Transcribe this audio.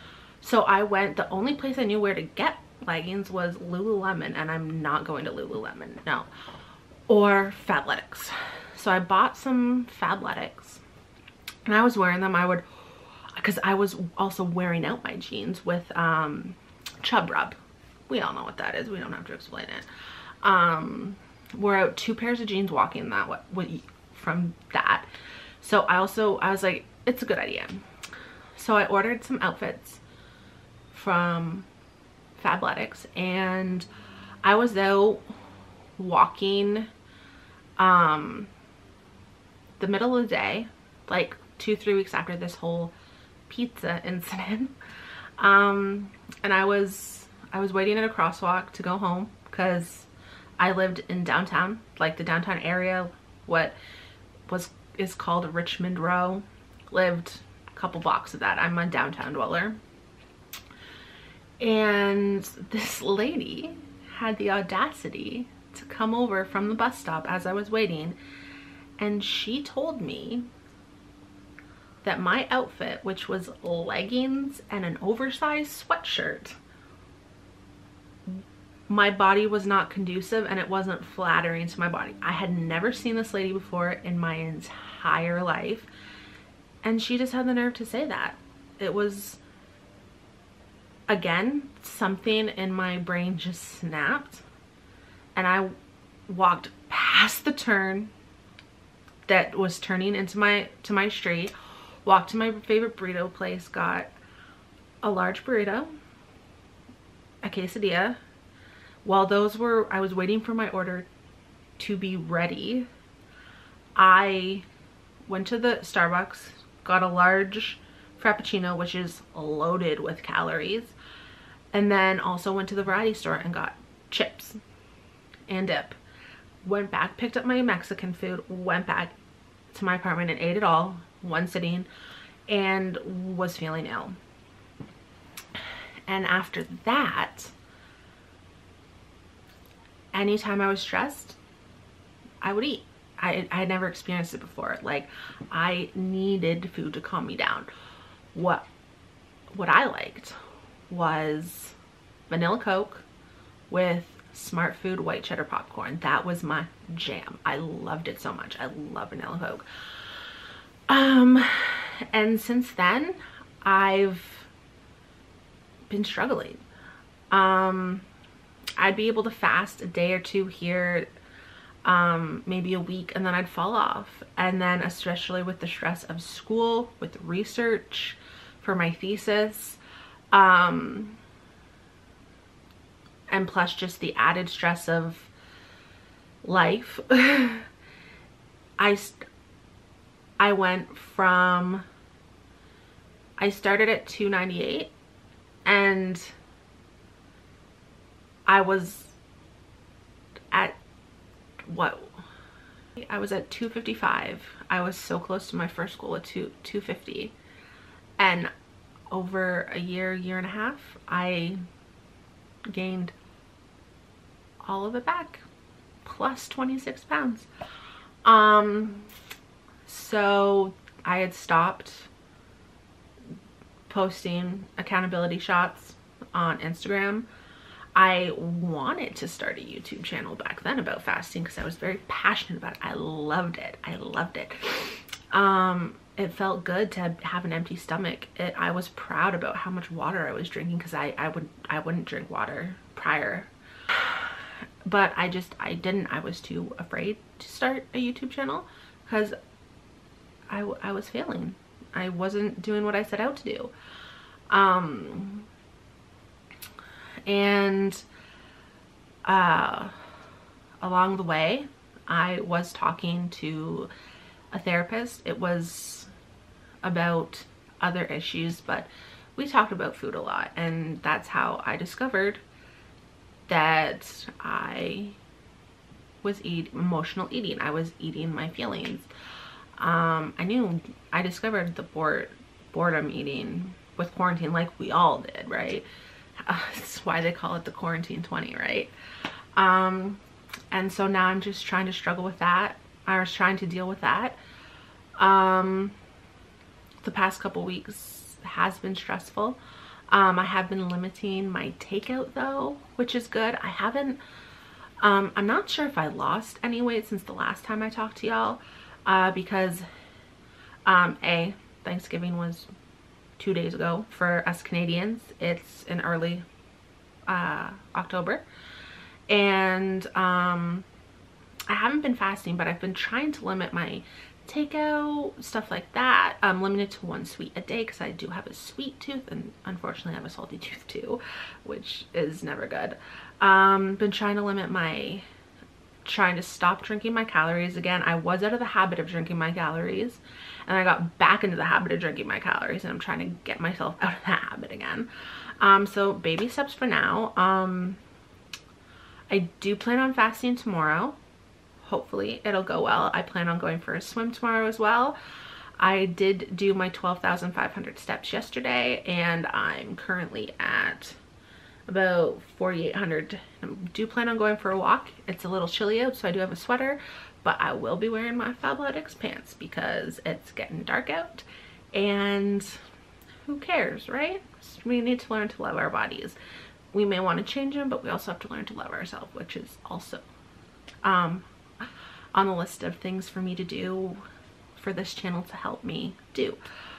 so I went, the only place I knew where to get leggings was Lululemon and I'm not going to Lululemon, no. Or Fabletics. So I bought some Fabletics and I was wearing them. I would, because I was also wearing out my jeans with um, Chub Rub. We all know what that is. We don't have to explain it. Um, wore out two pairs of jeans walking that way from that. So I also, I was like, it's a good idea. So I ordered some outfits from Fabletics and I was out walking um the middle of the day like two three weeks after this whole pizza incident um and I was I was waiting at a crosswalk to go home because I lived in downtown like the downtown area what was is called Richmond Row. Lived a couple blocks of that. I'm a downtown dweller. And this lady had the audacity to come over from the bus stop as I was waiting and she told me that my outfit, which was leggings and an oversized sweatshirt, my body was not conducive and it wasn't flattering to my body. I had never seen this lady before in my entire life and she just had the nerve to say that. It was again, something in my brain just snapped and I walked past the turn that was turning into my to my street, walked to my favorite burrito place, got a large burrito, a quesadilla. While those were, I was waiting for my order to be ready, I went to the Starbucks, got a large Frappuccino, which is loaded with calories, and then also went to the variety store and got chips and dip. Went back picked up my mexican food went back to my apartment and ate it all one sitting and was feeling ill. And after that anytime i was stressed i would eat i i had never experienced it before like i needed food to calm me down what what i liked was vanilla Coke with Smartfood white cheddar popcorn. That was my jam. I loved it so much. I love vanilla Coke. Um, and since then, I've been struggling. Um, I'd be able to fast a day or two here, um, maybe a week, and then I'd fall off. And then especially with the stress of school, with research for my thesis, um, and plus just the added stress of life I I went from I started at 298 and I was at what I was at 255 I was so close to my first goal at 2 250 and over a year, year and a half, I gained all of it back, plus 26 pounds. Um, so I had stopped posting accountability shots on Instagram. I wanted to start a YouTube channel back then about fasting because I was very passionate about it. I loved it. I loved it. Um, it felt good to have an empty stomach. It, I was proud about how much water I was drinking because I, I, would, I wouldn't drink water prior. But I just, I didn't. I was too afraid to start a YouTube channel because I, I was failing. I wasn't doing what I set out to do. Um, and uh, along the way, I was talking to a therapist. It was about other issues, but we talked about food a lot and that's how I discovered that I was eat emotional eating. I was eating my feelings. Um, I knew I discovered the bored, boredom eating with quarantine like we all did, right? That's why they call it the quarantine 20, right? Um, and so now I'm just trying to struggle with that. I was trying to deal with that. Um, the past couple weeks has been stressful. Um, I have been limiting my takeout though, which is good. I haven't, um, I'm not sure if I lost any weight since the last time I talked to y'all uh, because um, A, Thanksgiving was two days ago for us Canadians. It's in early uh, October. And um, I haven't been fasting, but I've been trying to limit my takeout, stuff like that. I'm limited to one sweet a day because I do have a sweet tooth and unfortunately I have a salty tooth too, which is never good. Um, been trying to limit my, trying to stop drinking my calories again. I was out of the habit of drinking my calories and I got back into the habit of drinking my calories and I'm trying to get myself out of that habit again. Um, so baby steps for now. Um, I do plan on fasting tomorrow hopefully it'll go well. I plan on going for a swim tomorrow as well. I did do my 12,500 steps yesterday and I'm currently at about 4,800. I do plan on going for a walk. It's a little chilly out so I do have a sweater but I will be wearing my Fabletics pants because it's getting dark out and who cares, right? We need to learn to love our bodies. We may want to change them, but we also have to learn to love ourselves, which is also um, on the list of things for me to do for this channel to help me do.